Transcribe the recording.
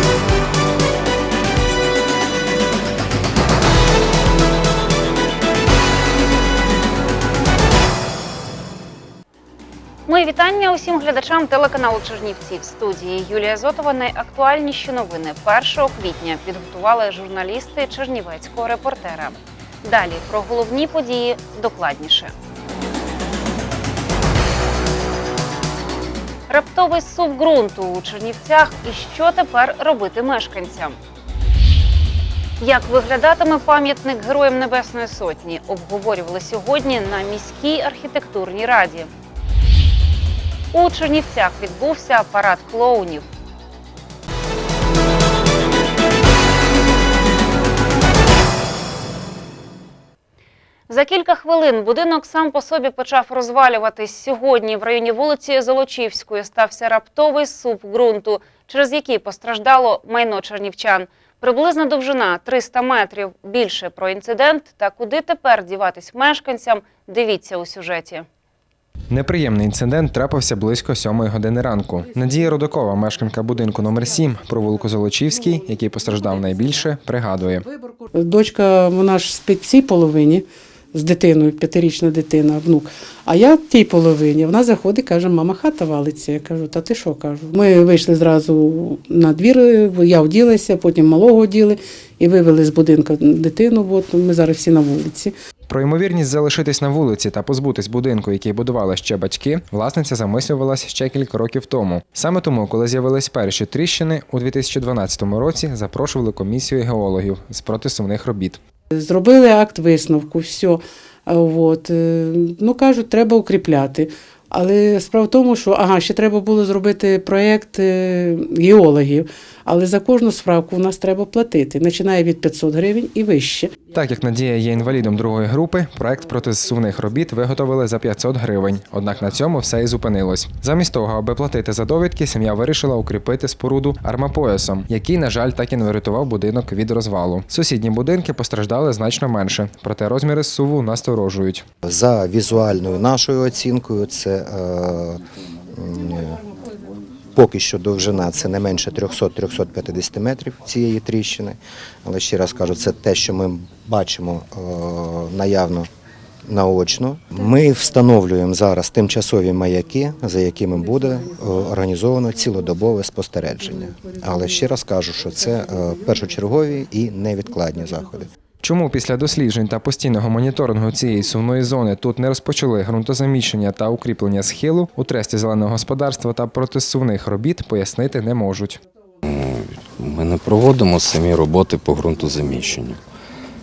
Вітання усім глядачам телеканалу Чернівці в студії Юлія Зотова. Найактуальніші новини 1 квітня підготували журналісти Чернівецького репортера. Далі про головні події докладніше. Раптовий сув ґрунту у Чернівцях і що тепер робити мешканцям. Як виглядатиме пам'ятник Героям Небесної Сотні, обговорювали сьогодні на міській архітектурній раді. У Чернівцях відбувся парад клоунів. За кілька хвилин будинок сам по собі почав розвалюватись. Сьогодні в районі вулиці Золочівської стався раптовий суп ґрунту, через який постраждало майно чернівчан. Приблизна довжина 300 метрів. Більше про інцидент та куди тепер діватись мешканцям. Дивіться у сюжеті. Неприємний інцидент трапився близько сьомої години ранку. Надія Рудакова, мешканка будинку номер 7 провулку Золочівський, який постраждав найбільше, пригадує. Дочка, вона ж спить в цій половині з дитиною, п'ятирічна дитина, внук. А я в тій половині. Вона заходить, каже, мама, хата валиться. Я кажу, та ти що кажу? Ми вийшли зразу на двір, я вділася, потім малого вділи і вивели з будинку дитину. От ми зараз всі на вулиці. Про ймовірність залишитись на вулиці та позбутись будинку, який будували ще батьки, власниця замислювалась ще кілька років тому. Саме тому, коли з'явились перші тріщини, у 2012 році запрошували комісію геологів з протисувних робіт. Зробили акт висновку, все. От. е, Ну, кажуть, треба укріпляти. Але справа в тому, що ага, ще треба було зробити проєкт е, геологів, але за кожну справку у нас треба платити. Починає від 500 гривень і вище. Так як Надія є інвалідом другої групи, проект протизсувних робіт виготовили за 500 гривень. Однак на цьому все і зупинилось. Замість того, аби платити за довідки, сім'я вирішила укріпити споруду армапоясом, який, на жаль, так і не врятував будинок від розвалу. Сусідні будинки постраждали значно менше, проте розміри суву насторожують. За візуальною нашою оцінкою, це е, поки що довжина це не менше 300-350 метрів цієї тріщини. Але ще раз кажу, це те, що ми бачимо е, наявно наочно. Ми встановлюємо зараз тимчасові маяки, за якими буде е, організовано цілодобове спостереження. Але ще раз кажу, що це е, першочергові і невідкладні заходи. Чому після досліджень та постійного моніторингу цієї сувної зони тут не розпочали ґрунтозаміщення та укріплення схилу у тресті зеленого господарства та протисувних робіт, пояснити не можуть. Ми не проводимо самі роботи по ґрунтозаміщенню.